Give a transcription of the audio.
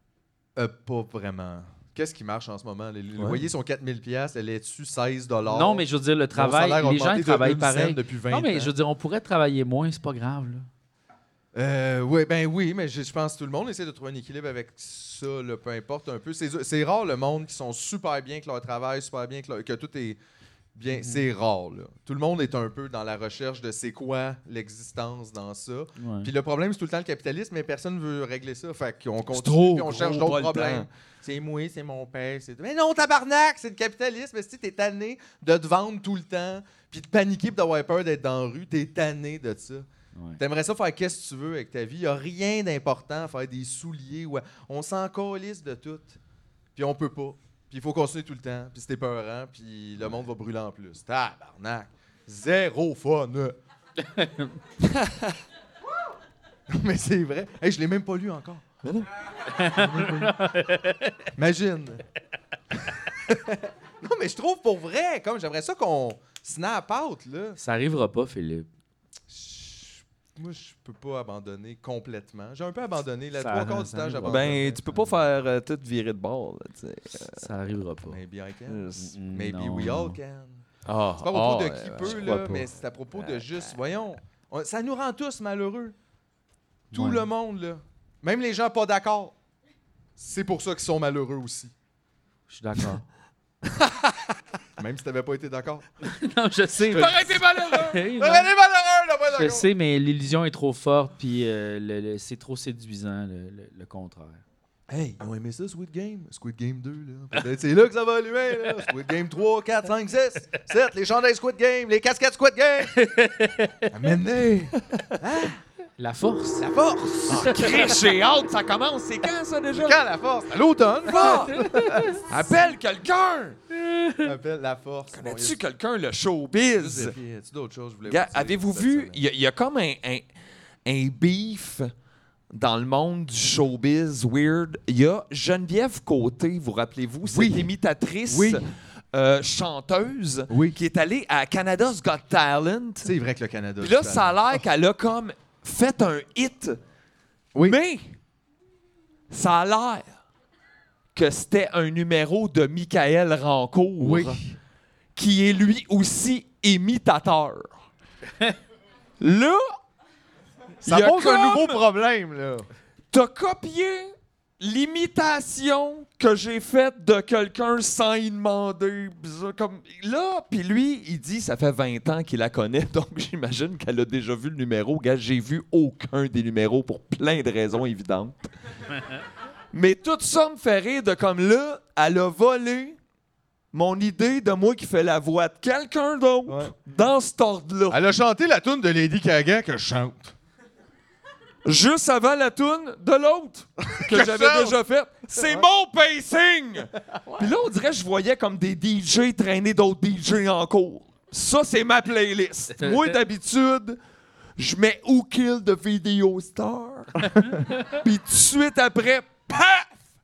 Euh, pas vraiment. Qu'est-ce qui marche en ce moment? Les les loyers sont 4000 pièces, elle est dessus 16 dollars. non, mais je veux dire, le travail, les gens ils travaillent pareil. depuis 20 Non, mais ans. je veux dire, on pourrait travailler moins, c'est pas grave. là. Euh, ouais, ben oui, mais je, je pense que tout le monde essaie de trouver un équilibre avec ça, là, peu importe un peu. C'est c'est rare le monde qui sont super bien que leur travail, super bien que, leur- que tout est Mm-hmm. bien. C'est rare, là. Tout le monde est un peu dans la recherche de c'est quoi l'existence dans ça. Ouais. Puis le problème, c'est tout le temps le capitalisme, mais personne ne veut régler ça. Fait qu'on continue, trop puis on gros, cherche pas d'autres le problèmes. temps. C'est moi, c'est mon père. c'est Mais non, tabarnak, c'est le capitalisme. Si t'es tanné de te vendre tout le temps, puis de paniquer, puis d'avoir peur d'être dans la rue, t'es tanné de ça. Ouais. T'aimerais ça faire qu'est-ce que tu veux avec ta vie. Il a rien d'important à faire des souliers. ou à- On s'en calisse de tout. Puis on peut pas. Puis il faut continuer tout le temps. Puis c'était peurant. Puis le monde va brûler en plus. Tabarnak. Zéro fun. Mais c'est vrai. Hey, je l'ai même pas lu encore. Imagine. non, mais je trouve pour vrai. Comme j'aimerais ça qu'on snap out, là. Ça arrivera pas, Philippe. Je- Moi, je peux pas abandonner complètement. J'ai un peu abandonné. La Ça trois quarts du ça temps, arrive. j'abandonne. Ben, tu peux pas faire euh, tout virer de bord, là, tu sais. Ça arrivera pas. Maybe I can. Euh, Euh, Maybe Non, we all non. can. Ah, C'est pas à propos ah, de qui ouais, peut, je là, crois pas. Ah, mais c'est à propos de juste, voyons, on- ça nous rend tous malheureux. Tout Ouais. le monde, là. Même les gens pas d'accord. C'est pour ça qu'ils sont malheureux aussi. Je suis d'accord. Même si t'avais pas été d'accord. non, je sais. mais- T'aurais été malheureux! Hey, non. T'aurais été malheureux, là, pas Je d'accord. sais, mais l'illusion est trop forte, puis euh, le- le- c'est trop séduisant, le, le- le contraire. Hey, Ah. ils ont aimé ça, Squid Game? Squid Game 2, là. Peut-être c'est là que ça va allumer, là. Squid Game 3, 4, 5, 6, 7, les chandelles Squid Game, les casquettes Squid Game. Amenez La force. la force. Crèche et Ah, hâte, ça commence, c'est quand ça déjà? Quand la force? À l'automne, Ah! Appelle quelqu'un! Appelle la force. Bon, il y a- Connais-tu quelqu'un le Juste showbiz? vérifier, y a-tu d'autres choses que je voulais vous Gars, dire avez-vous cette vu, semaine? il y, a- il y a comme un, un, un beef dans le monde du showbiz weird. Il y a Geneviève Côté, vous rappelez-vous, cette Oui. imitatrice Oui. euh, chanteuse Oui. qui est allée à Canada's Got Talent. C'est vrai que le Canada. Puis là, c'est ça a l'air qu'elle a comme fait un hit. Oui. Mais ça a l'air que c'était un numéro de Michael Rancourt, Oui. qui est lui aussi imitateur. là, il y Ça a pose comme- un nouveau problème, là. T'as copié l'imitation que j'ai faite de quelqu'un sans y demander. bizarre, Comme... Là, puis lui, il dit ça fait 20 ans qu'il la connaît, donc j'imagine qu'elle a déjà vu le numéro. Gars, j'ai vu aucun des numéros pour plein de raisons évidentes. Mais tout ça me fait rire de comme là, elle a volé mon idée de moi qui fais la voix de quelqu'un d'autre dans cet ordre-là. Elle a chanté la tune de Lady Gaga que je chante. juste avant la toune de l'autre que, j'avais chante. déjà faite. C'est mon pacing! Puis là, on dirait que je voyais comme des DJ traîner d'autres DJ en cours. Ça, c'est ma playlist. Moi, d'habitude, je mets Who Kill de Video Star. Puis tout de suite après, paf!